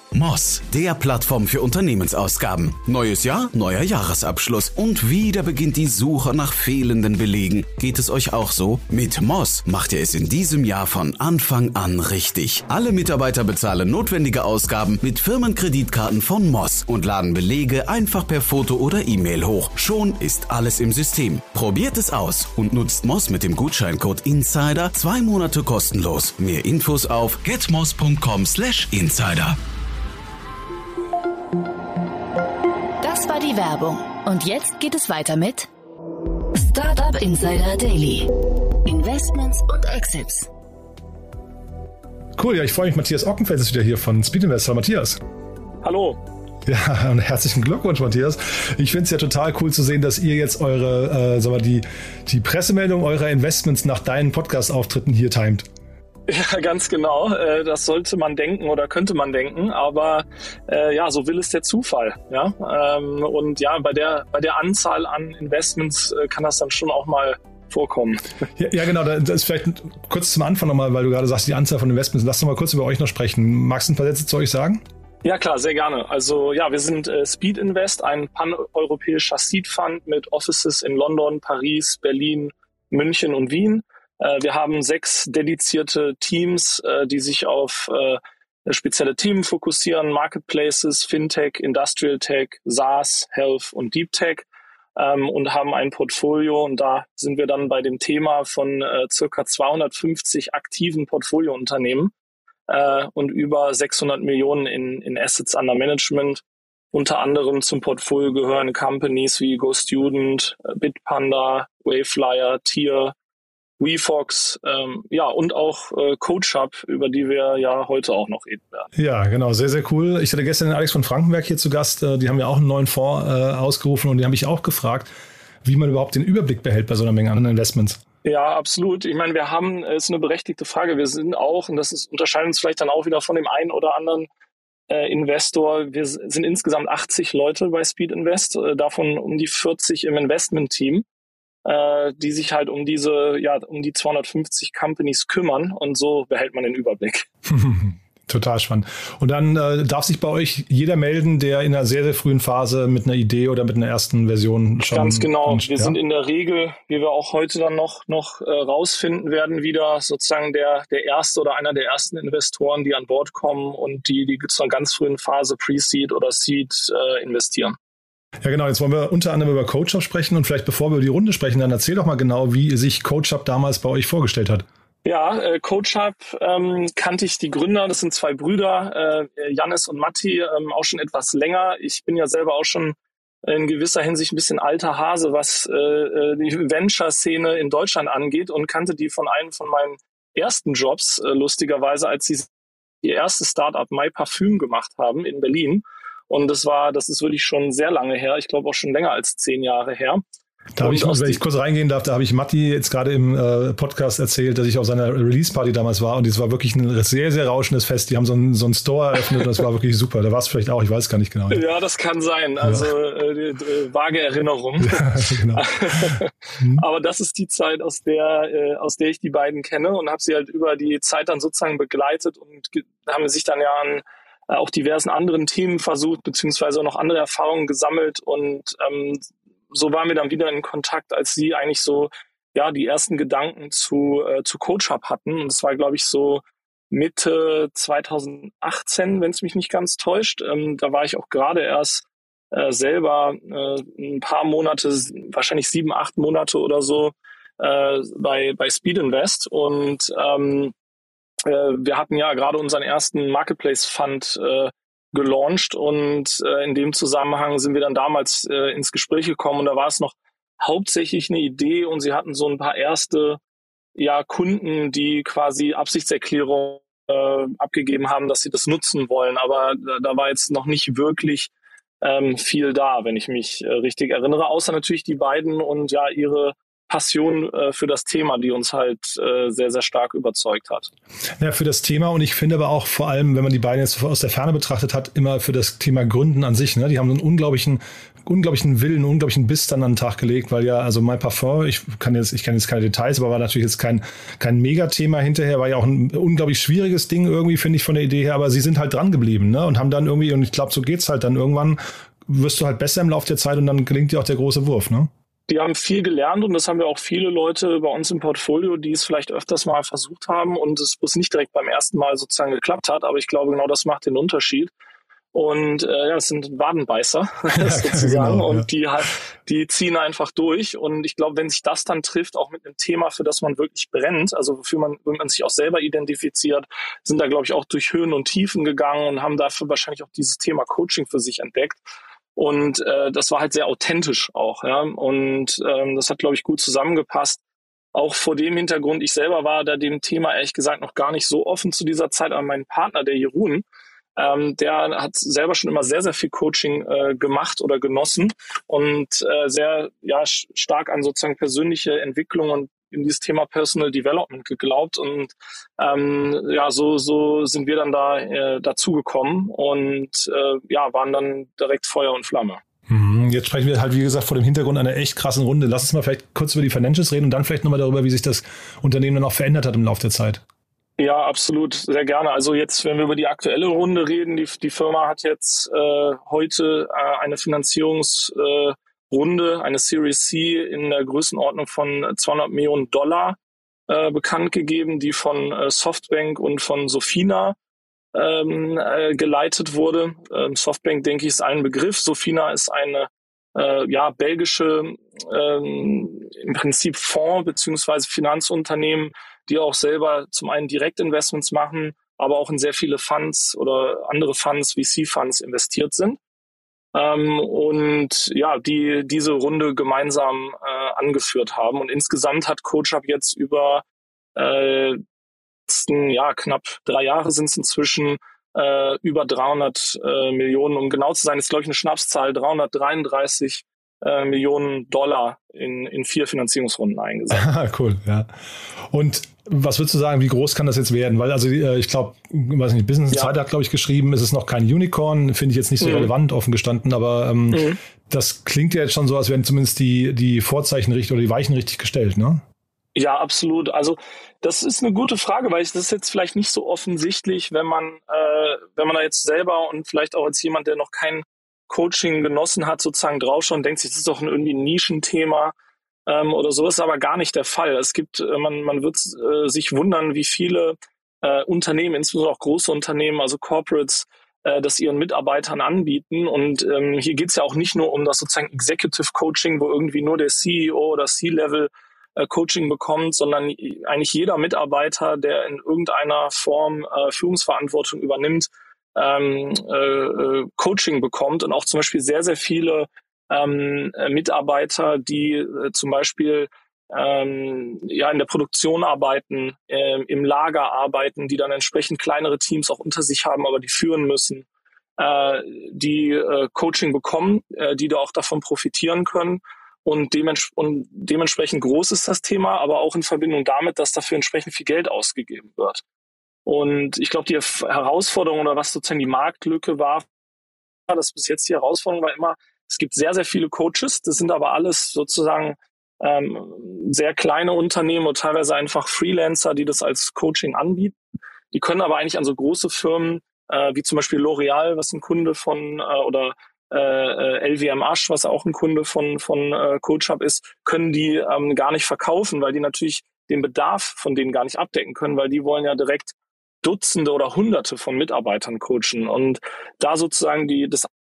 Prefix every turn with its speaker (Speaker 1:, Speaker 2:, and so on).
Speaker 1: Moss, der Plattform für Unternehmensausgaben. Neues Jahr, neuer Jahresabschluss und wieder beginnt die Suche nach fehlenden Belegen. Geht es euch auch so? Mit Moss macht ihr es in diesem Jahr von Anfang an richtig. Alle Mitarbeiter bezahlen notwendige Ausgaben mit Firmenkreditkarten von Moss und laden Belege einfach per Foto oder E-Mail hoch. Schon ist alles im System. Probiert es aus und nutzt Moss mit dem Gutscheincode INSIDER zwei Monate kostenlos. Mehr Infos auf getmoss.com/insider.
Speaker 2: die Werbung. Und jetzt geht es weiter mit Startup Insider Daily. Investments und Exits.
Speaker 3: Cool, ja, ich freue mich. Matthias Ockenfeld ist wieder hier von Speed Investor. Matthias.
Speaker 4: Hallo.
Speaker 3: Ja, und herzlichen Glückwunsch, Matthias. Ich finde es ja total cool zu sehen, dass ihr jetzt eure, äh, sag mal, die, die Pressemeldung eurer Investments nach deinen Podcast-Auftritten hier timet.
Speaker 4: Ja, ganz genau. Äh, das sollte man denken oder könnte man denken, aber äh, ja, so will es der Zufall. Ja, ähm, und ja, bei der bei der Anzahl an Investments äh, kann das dann schon auch mal vorkommen.
Speaker 3: Ja, ja genau. Das ist vielleicht kurz zum Anfang nochmal, weil du gerade sagst, die Anzahl von Investments. Lass doch mal kurz über euch noch sprechen. Magst du ein paar Sätze zu euch sagen?
Speaker 4: Ja, klar, sehr gerne. Also ja, wir sind äh, Speed Invest, ein pan-europäischer Seed Fund mit Offices in London, Paris, Berlin, München und Wien. Äh, wir haben sechs dedizierte Teams, äh, die sich auf äh, spezielle Themen fokussieren, Marketplaces, Fintech, Industrial Tech, SaaS, Health und Deep Tech ähm, und haben ein Portfolio und da sind wir dann bei dem Thema von circa 250 aktiven Portfoliounternehmen und über 600 Millionen in, in Assets under Management. Unter anderem zum Portfolio gehören Companies wie GoStudent, Bitpanda, Waveflyer, Tier, WeFox, ähm, ja, und auch äh, Coach Hub, über die wir ja heute auch noch reden werden.
Speaker 3: Ja, genau, sehr, sehr cool. Ich hatte gestern den Alex von Frankenberg hier zu Gast. Äh, die haben ja auch einen neuen Fonds äh, ausgerufen und die habe ich auch gefragt, wie man überhaupt den Überblick behält bei so einer Menge an Investments.
Speaker 4: Ja, absolut. Ich meine, wir haben, es ist eine berechtigte Frage. Wir sind auch, und das ist, unterscheidet uns vielleicht dann auch wieder von dem einen oder anderen äh, Investor. Wir sind insgesamt 80 Leute bei Speed Invest, äh, davon um die 40 im Investment-Team äh, die sich halt um diese, ja, um die 250 Companies kümmern und so behält man den Überblick.
Speaker 3: Total spannend. Und dann äh, darf sich bei euch jeder melden, der in einer sehr, sehr frühen Phase mit einer Idee oder mit einer ersten Version schon.
Speaker 4: Ganz genau. Und, wir ja? sind in der Regel, wie wir auch heute dann noch, noch äh, rausfinden werden, wieder sozusagen der, der erste oder einer der ersten Investoren, die an Bord kommen und die, die zu einer ganz frühen Phase Pre-Seed oder Seed äh, investieren.
Speaker 3: Ja, genau. Jetzt wollen wir unter anderem über CoachUp sprechen und vielleicht bevor wir über die Runde sprechen, dann erzähl doch mal genau, wie sich CoachUp damals bei euch vorgestellt hat.
Speaker 4: Ja, äh, CoachUp ähm, kannte ich die Gründer, das sind zwei Brüder, äh, Jannis und Matti, ähm, auch schon etwas länger. Ich bin ja selber auch schon in gewisser Hinsicht ein bisschen alter Hase, was äh, äh, die Venture-Szene in Deutschland angeht und kannte die von einem von meinen ersten Jobs, äh, lustigerweise, als sie ihr erstes Startup My Parfüm gemacht haben in Berlin. Und das war, das ist wirklich schon sehr lange her. Ich glaube auch schon länger als zehn Jahre her.
Speaker 3: Da habe ich, wenn ich kurz reingehen darf, da habe ich Matti jetzt gerade im äh, Podcast erzählt, dass ich auf seiner Release-Party damals war und es war wirklich ein sehr, sehr rauschendes Fest. Die haben so einen, so Store eröffnet und das war wirklich super. Da war es vielleicht auch, ich weiß gar nicht genau.
Speaker 4: Ja, das kann sein. Also äh, äh, vage Erinnerung. Ja, genau. Aber das ist die Zeit, aus der, äh, aus der ich die beiden kenne und habe sie halt über die Zeit dann sozusagen begleitet und haben sich dann ja an äh, auch diversen anderen Themen versucht, beziehungsweise auch noch andere Erfahrungen gesammelt. Und ähm, so waren wir dann wieder in Kontakt, als sie eigentlich so ja die ersten Gedanken zu äh, zu Coach hatten. Und es war glaube ich so Mitte 2018, wenn es mich nicht ganz täuscht. Ähm, da war ich auch gerade erst äh, selber äh, ein paar Monate, wahrscheinlich sieben, acht Monate oder so äh, bei bei Speed Invest. Und ähm, äh, wir hatten ja gerade unseren ersten Marketplace Fund äh, gelauncht und äh, in dem Zusammenhang sind wir dann damals äh, ins Gespräch gekommen und da war es noch hauptsächlich eine Idee und sie hatten so ein paar erste ja, Kunden, die quasi Absichtserklärung äh, abgegeben haben, dass sie das nutzen wollen. Aber da, da war jetzt noch nicht wirklich ähm, viel da, wenn ich mich äh, richtig erinnere, außer natürlich die beiden und ja ihre Passion äh, für das Thema, die uns halt äh, sehr, sehr stark überzeugt hat.
Speaker 3: Ja, für das Thema und ich finde aber auch vor allem, wenn man die beiden jetzt aus der Ferne betrachtet hat, immer für das Thema Gründen an sich. Ne? Die haben so einen unglaublichen, unglaublichen Willen, unglaublichen Biss dann an den Tag gelegt, weil ja, also My Parfum, ich kann jetzt, ich kann jetzt keine Details, aber war natürlich jetzt kein, kein Megathema hinterher, war ja auch ein unglaublich schwieriges Ding irgendwie, finde ich, von der Idee her, aber sie sind halt dran geblieben, ne? Und haben dann irgendwie, und ich glaube, so geht's halt dann irgendwann, wirst du halt besser im Laufe der Zeit und dann gelingt dir auch der große Wurf, ne?
Speaker 4: Die haben viel gelernt und das haben wir auch viele Leute bei uns im Portfolio, die es vielleicht öfters mal versucht haben und es es nicht direkt beim ersten Mal sozusagen geklappt hat. Aber ich glaube, genau das macht den Unterschied. Und äh, ja, es sind Wadenbeißer sozusagen genau, und ja. die halt, die ziehen einfach durch. Und ich glaube, wenn sich das dann trifft, auch mit einem Thema, für das man wirklich brennt, also wofür man, wenn man sich auch selber identifiziert, sind da glaube ich auch durch Höhen und Tiefen gegangen und haben dafür wahrscheinlich auch dieses Thema Coaching für sich entdeckt. Und äh, das war halt sehr authentisch auch, ja. Und ähm, das hat, glaube ich, gut zusammengepasst. Auch vor dem Hintergrund, ich selber war da dem Thema ehrlich gesagt noch gar nicht so offen zu dieser Zeit, aber mein Partner, der Jeroen, ähm, der hat selber schon immer sehr, sehr viel Coaching äh, gemacht oder genossen und äh, sehr ja, stark an sozusagen persönliche Entwicklung und in dieses Thema Personal Development geglaubt und ähm, ja, so, so sind wir dann da äh, dazugekommen und äh, ja, waren dann direkt Feuer und Flamme.
Speaker 3: Mhm, jetzt sprechen wir halt, wie gesagt, vor dem Hintergrund einer echt krassen Runde. Lass uns mal vielleicht kurz über die Financials reden und dann vielleicht nochmal darüber, wie sich das Unternehmen dann auch verändert hat im Laufe der Zeit.
Speaker 4: Ja, absolut, sehr gerne. Also jetzt, wenn wir über die aktuelle Runde reden, die, die Firma hat jetzt äh, heute äh, eine Finanzierungs- äh, Runde, eine Series C in der Größenordnung von 200 Millionen Dollar äh, bekannt gegeben, die von äh, Softbank und von Sofina ähm, äh, geleitet wurde. Ähm, Softbank, denke ich, ist ein Begriff. Sofina ist eine äh, ja, belgische ähm, im Prinzip Fonds beziehungsweise Finanzunternehmen, die auch selber zum einen Direktinvestments machen, aber auch in sehr viele Funds oder andere Funds, VC-Funds investiert sind ähm, und ja, die diese Runde gemeinsam äh, angeführt haben. Und insgesamt hat CoachUp jetzt über äh, ja, knapp drei Jahre sind es inzwischen äh, über 300 äh, Millionen, um genau zu sein, ist glaube ich eine Schnapszahl, 333 äh, Millionen Dollar in, in vier Finanzierungsrunden eingesetzt.
Speaker 3: cool, ja. Und was würdest du sagen, wie groß kann das jetzt werden? Weil also äh, ich glaube, weiß nicht, Business ja. Insider hat glaube ich geschrieben, es ist noch kein Unicorn, finde ich jetzt nicht so mhm. relevant offen gestanden, aber ähm, mhm. das klingt ja jetzt schon so, als wären zumindest die die Vorzeichen richtig oder die Weichen richtig gestellt, ne?
Speaker 4: Ja, absolut. Also das ist eine gute Frage, weil ich, das ist jetzt vielleicht nicht so offensichtlich, wenn man äh, wenn man da jetzt selber und vielleicht auch als jemand, der noch kein Coaching genossen hat, sozusagen draufschaut und denkt sich, das ist doch ein, irgendwie ein Nischenthema ähm, oder so ist aber gar nicht der Fall. Es gibt, äh, man, man wird äh, sich wundern, wie viele äh, Unternehmen, insbesondere auch große Unternehmen, also Corporates, äh, das ihren Mitarbeitern anbieten. Und ähm, hier geht es ja auch nicht nur um das sozusagen Executive Coaching, wo irgendwie nur der CEO oder C-Level äh, Coaching bekommt, sondern eigentlich jeder Mitarbeiter, der in irgendeiner Form äh, Führungsverantwortung übernimmt, ähm, äh, äh Coaching bekommt und auch zum Beispiel sehr, sehr viele ähm, äh, Mitarbeiter, die äh, zum Beispiel ähm, ja in der Produktion arbeiten, äh, im Lager arbeiten, die dann entsprechend kleinere Teams auch unter sich haben, aber die führen müssen, äh, die äh, Coaching bekommen, äh, die da auch davon profitieren können. Und, dements und dementsprechend groß ist das Thema, aber auch in Verbindung damit, dass dafür entsprechend viel Geld ausgegeben wird. Und ich glaube, die Herausforderung oder was sozusagen die Marktlücke war, das bis jetzt die Herausforderung war immer, es gibt sehr, sehr viele Coaches, das sind aber alles sozusagen ähm, sehr kleine Unternehmen und teilweise einfach Freelancer, die das als Coaching anbieten. Die können aber eigentlich an so große Firmen äh, wie zum Beispiel L'Oreal, was ein Kunde von äh, oder äh, LWMH, was auch ein Kunde von von äh, CoachUp ist, können die ähm, gar nicht verkaufen, weil die natürlich den Bedarf von denen gar nicht abdecken können, weil die wollen ja direkt Dutzende oder Hunderte von Mitarbeitern coachen und da sozusagen die das